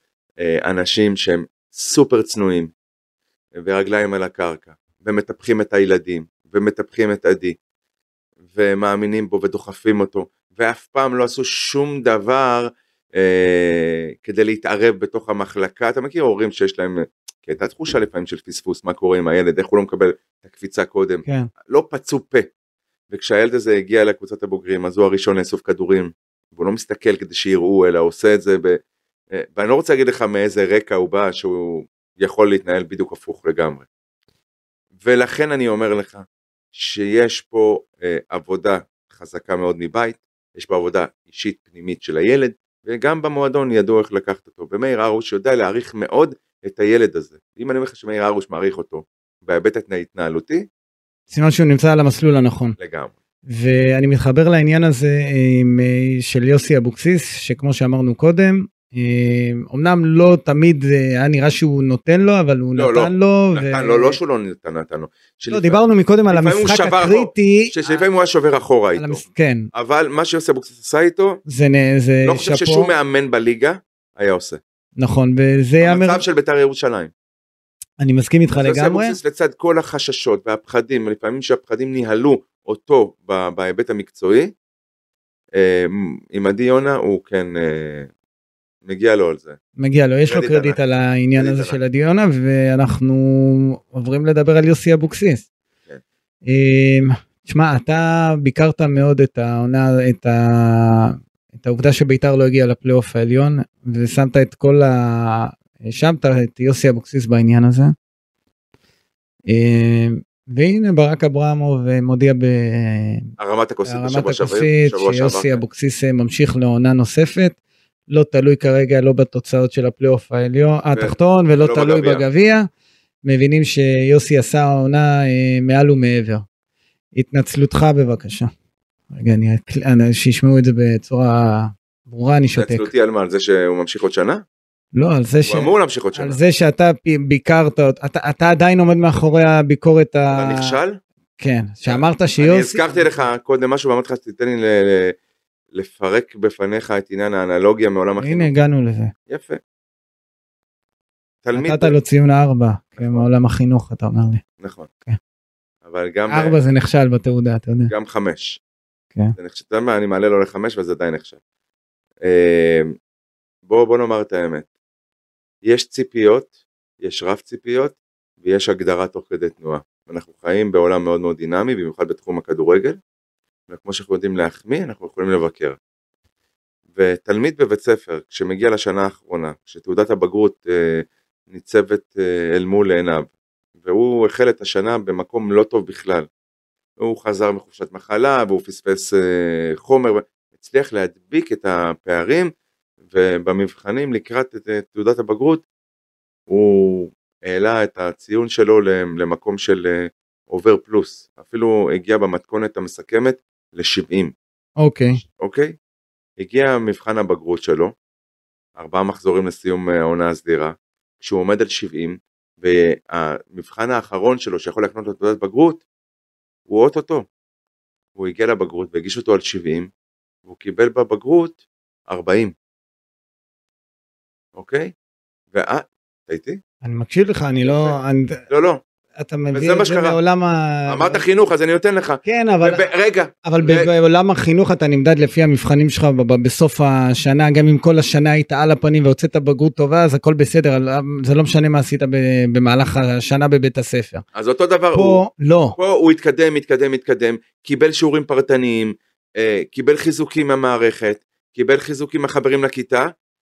אה, אנשים שהם סופר צנועים, ורגליים על הקרקע, ומטפחים את הילדים, ומטפחים את עדי, ומאמינים בו ודוחפים אותו, ואף פעם לא עשו שום דבר אה, כדי להתערב בתוך המחלקה. אתה מכיר הורים שיש להם, כי הייתה תחושה לפעמים של פספוס, מה קורה עם הילד, איך הוא לא מקבל את הקפיצה קודם. כן. לא פצו פה. וכשהילד הזה הגיע לקבוצת הבוגרים אז הוא הראשון לאסוף כדורים. והוא לא מסתכל כדי שיראו אלא עושה את זה ב... אה, ואני לא רוצה להגיד לך מאיזה רקע הוא בא שהוא יכול להתנהל בדיוק הפוך לגמרי. ולכן אני אומר לך שיש פה אה, עבודה חזקה מאוד מבית, יש פה עבודה אישית פנימית של הילד וגם במועדון ידעו איך לקחת אותו ומאיר הרוש יודע להעריך מאוד את הילד הזה. אם אני אומר לך שמאיר הרוש מעריך אותו בהיבט ההתנהלותי סימן שהוא נמצא על המסלול הנכון. לגמרי. ואני מתחבר לעניין הזה עם, אה, של יוסי אבוקסיס, שכמו שאמרנו קודם, אה, אמנם לא תמיד אה, היה נראה שהוא נותן לו, אבל הוא לא, נתן לו. נתן ו- לו, לא שהוא לא נתן, נתן לו. לא, שלפעמים- דיברנו מקודם על לפעמים הוא המשחק שבר הקריטי. שלפעמים הוא היה שובר אחורה על איתו. המש- כן, אבל מה שיוסי אבוקסיס עשה איתו, זה נ- זה לא חושב שאפו. ששום מאמן בליגה היה עושה. נכון, וזה יאמר, המצב של בית"ר ירושלים. אני מסכים איתך יוסי לגמרי. אבוקסיס לצד כל החששות והפחדים, לפעמים שהפחדים ניהלו אותו ב- בהיבט המקצועי, אה, עם עדי יונה הוא כן, אה, מגיע לו על זה. מגיע לו, יש לו קרדיט קרדיט ענק. על העניין קרדיט הזה ענק. של הדיונה, ואנחנו עוברים לדבר על יוסי אבוקסיס. כן. אמ, תשמע, אתה ביקרת מאוד את העונה, את, ה... את העובדה שביתר לא הגיעה לפלייאוף העליון, ושמת את כל ה... האשמת את יוסי אבוקסיס בעניין הזה. אמ, והנה ברק אברמוב אה, מודיע ב... הרמת הכוסית הרמת בשבוע שעבר. הכוסית בשבוע שעבר, שיוסי כן. אבוקסיס אה, ממשיך לעונה נוספת. לא תלוי כרגע לא בתוצאות של הפלייאוף העליון התחתון ולא כן. ולא תלוי בגביע. בגביע. מבינים שיוסי עשה העונה אה, מעל ומעבר. התנצלותך בבקשה. רגע, אני אקל- אני- שישמעו את זה בצורה ברורה אני שותק. התנצלותי על מה? על זה שהוא ממשיך עוד שנה? לא על זה ש... הוא אמור להמשיך עוד שנה. על זה שאתה פ- ביקרת, אות- אתה, אתה עדיין עומד מאחורי הביקורת ה... אתה נכשל? כן, שאמרת שיוסי... אני הזכרתי לך קודם משהו ואמרתי לך תיתן לי ל- ל- לפרק בפניך את עניין האנלוגיה מעולם הנה החינוך. הגענו לזה. יפה. תלמיד. נתת לו ציון ארבע, כן, מעולם החינוך אתה אומר לי. נכון. כן. אבל גם ארבע זה נכשל בתעודה, אתה יודע. גם חמש. כן. זה נחשב, אתה יודע מה, אני מעלה לו לחמש וזה עדיין נחשב. אה, בוא בוא נאמר את האמת. יש ציפיות, יש רף ציפיות ויש הגדרה תוך כדי תנועה. אנחנו חיים בעולם מאוד מאוד דינמי, במיוחד בתחום הכדורגל, וכמו שאנחנו יודעים להחמיא, אנחנו יכולים לבקר. ותלמיד בבית ספר, כשמגיע לשנה האחרונה, כשתעודת הבגרות אה, ניצבת אה, אל מול עיניו, והוא החל את השנה במקום לא טוב בכלל, הוא חזר מחופשת מחלה והוא פספס אה, חומר, הצליח להדביק את הפערים ובמבחנים לקראת את, אה, תעודת הבגרות הוא העלה את הציון שלו ל- למקום של אה, עובר פלוס, אפילו הגיע במתכונת המסכמת ל-70, אוקיי, אוקיי? הגיע מבחן הבגרות שלו, ארבעה מחזורים לסיום אה, העונה הסדירה, כשהוא עומד על 70, והמבחן האחרון שלו שיכול להקנות לו תעודת בגרות, הוא אוטוטו. הוא הגיע לבגרות והגיש אותו על 70, והוא קיבל בבגרות 40. אוקיי? ואה, אתה איתי? אני מקשיב לך, אני לא... אני- לא, לא. אתה מביא וזה מה את זה שקרה. מעולם ה... אמרת חינוך, אז אני נותן לך. כן, אה, אבל... וב- רגע, אבל ב- ו- בעולם החינוך אתה נמדד לפי המבחנים שלך ב- ב- בסוף השנה, גם אם כל השנה היית על הפנים והוצאת בגרות טובה, אז הכל בסדר, אבל זה לא משנה מה עשית ב- במהלך השנה בבית הספר. אז אותו דבר אה, הוא. פה לא. פה הוא התקדם, התקדם, התקדם, קיבל שיעורים פרטניים, אה, קיבל חיזוקים מהמערכת, קיבל חיזוקים מהחברים לכיתה,